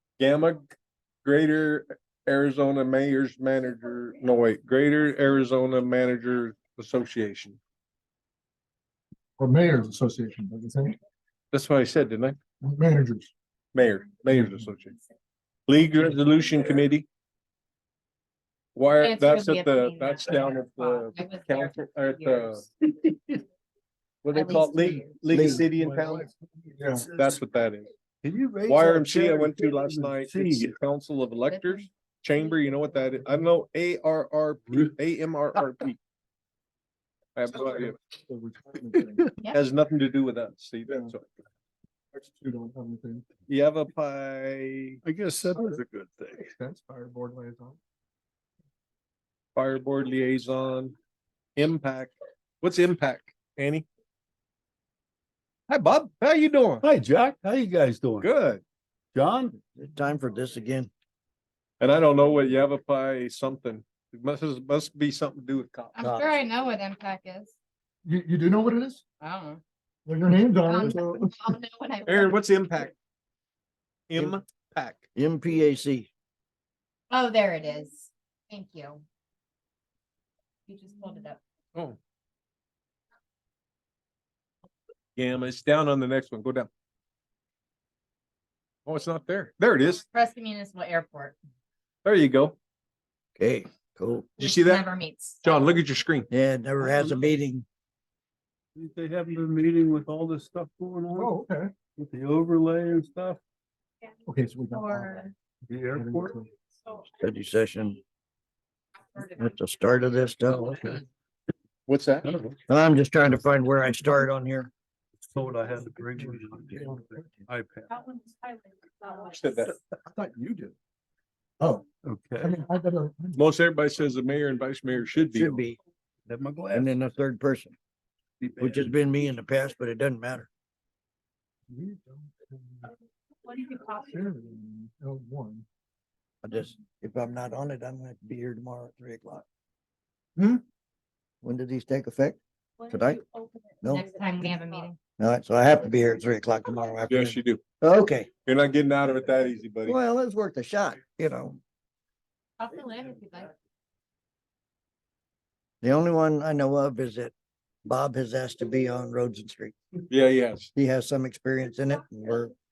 Gamma, Greater Arizona Mayor's Manager, no wait, Greater Arizona Manager Association. Or Mayor's Association, like you say, That's what I said, didn't I? managers. Mayor, Mayor's Association. League Resolution Committee. Why, It's that's really at the, amazing. that's down at the I was there council, or at the, years. what do At they call least it? three League, League of City and Town? Yeah, That's what that is. Can you raise? YRMC I went to last night, it's the Council of Electors Living. Chamber, you know what that is? I know A R R P, A M R R P. I have no idea. the retirement thing. Has nothing to do with us, Steve. Yeah. So, Next two don't have anything. Yavapai I guess that was a good thing. That's fire board liaison. Fire Board Liaison, Impact. What's Impact, Annie? Hi, Bob. How you doing? Hi, Jack. How you guys doing? Good. John? Time for this again. And I don't know what Yavapai something, it must, must be something to do with cops. I'm Cops. sure I know what MPAC is. You, you do know what it is? I don't know. Well, your name's on Um, it, so. I'll know when I Aaron, look. what's Impact? Im- Impact. MPAC. Oh, there it is. Thank you. You just pulled it up. Oh. Gamma, it's down on the next one, go down. Oh, it's not there, there it is, Preston Municipal Airport. there you go, Okay, cool. Did you which see that? Never meets. John, look at your screen. Yeah, it never has a meeting. They haven't been meeting with all this stuff going on Oh, okay. with the overlay and stuff, Okay, so we got. all that. Or. the airport. Study session at the start of this stuff. Oh, Okay. What's that? And I'm just trying to find where I start on here. Thought I had to bring you the iPad. Said that. I thought you did. Oh, I Okay. mean, I better. Most everybody says the mayor and vice mayor should be, Should be, Then my and glass. then the third person, which has been me in the past, but it doesn't matter. You don't share it in L one. I just, if I'm not on it, I'm gonna have to be here tomorrow at three o'clock. Hmm? When do these take effect? Today? No, Next time we have a meeting. all right, so I have to be here at three o'clock tomorrow yes, afternoon. you do, Okay, you're not getting out of it that easy, buddy. well, it's worth a shot, you know. I'll fill in if you'd like. The only one I know of is that Bob has asked to be on Roads and Streets. Yeah, yes, He has some experience in it. and We're,